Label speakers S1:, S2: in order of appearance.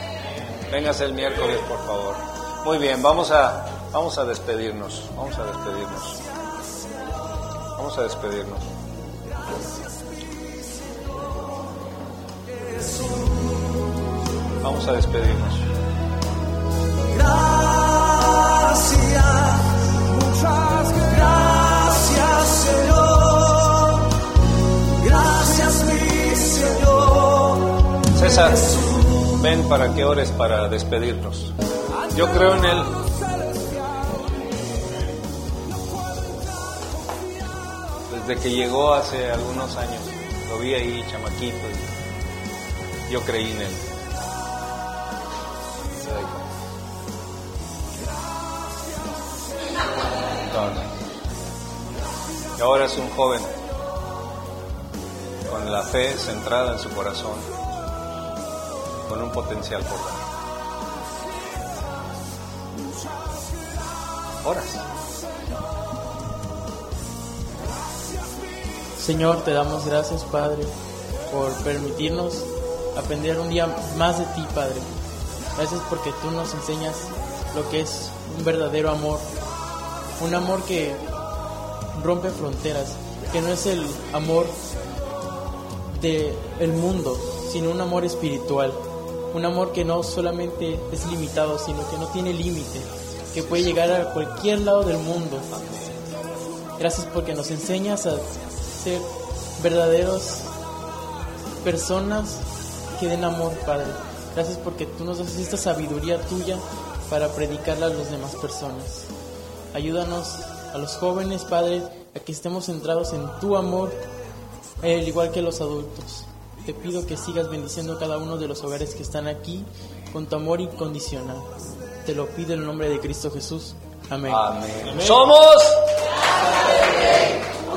S1: Véngase el miércoles, por favor. Muy bien, vamos a, vamos a despedirnos. Vamos a despedirnos. Vamos a despedirnos. Vamos a despedirnos.
S2: Gracias, muchas gracias, Señor. Gracias, mi Señor.
S1: César, ven para que ores para despedirnos. Yo creo en Él. Desde que llegó hace algunos años, lo vi ahí, chamaquito, y yo creí en Él. Y ahora es un joven con la fe centrada en su corazón, con un potencial por Horas.
S3: Señor, te damos gracias, Padre, por permitirnos aprender un día más de ti, Padre. Gracias porque tú nos enseñas lo que es un verdadero amor. Un amor que rompe fronteras, que no es el amor del el mundo, sino un amor espiritual. Un amor que no solamente es limitado, sino que no tiene límite, que puede llegar a cualquier lado del mundo. Gracias porque nos enseñas a ser verdaderos personas que den amor, Padre. Gracias porque tú nos das esta sabiduría tuya para predicarla a las demás personas. Ayúdanos a los jóvenes, Padre, a que estemos centrados en tu amor, al igual que los adultos. Te pido que sigas bendiciendo cada uno de los hogares que están aquí con tu amor incondicional. Te lo pido en el nombre de Cristo Jesús. Amén.
S1: Amén. Somos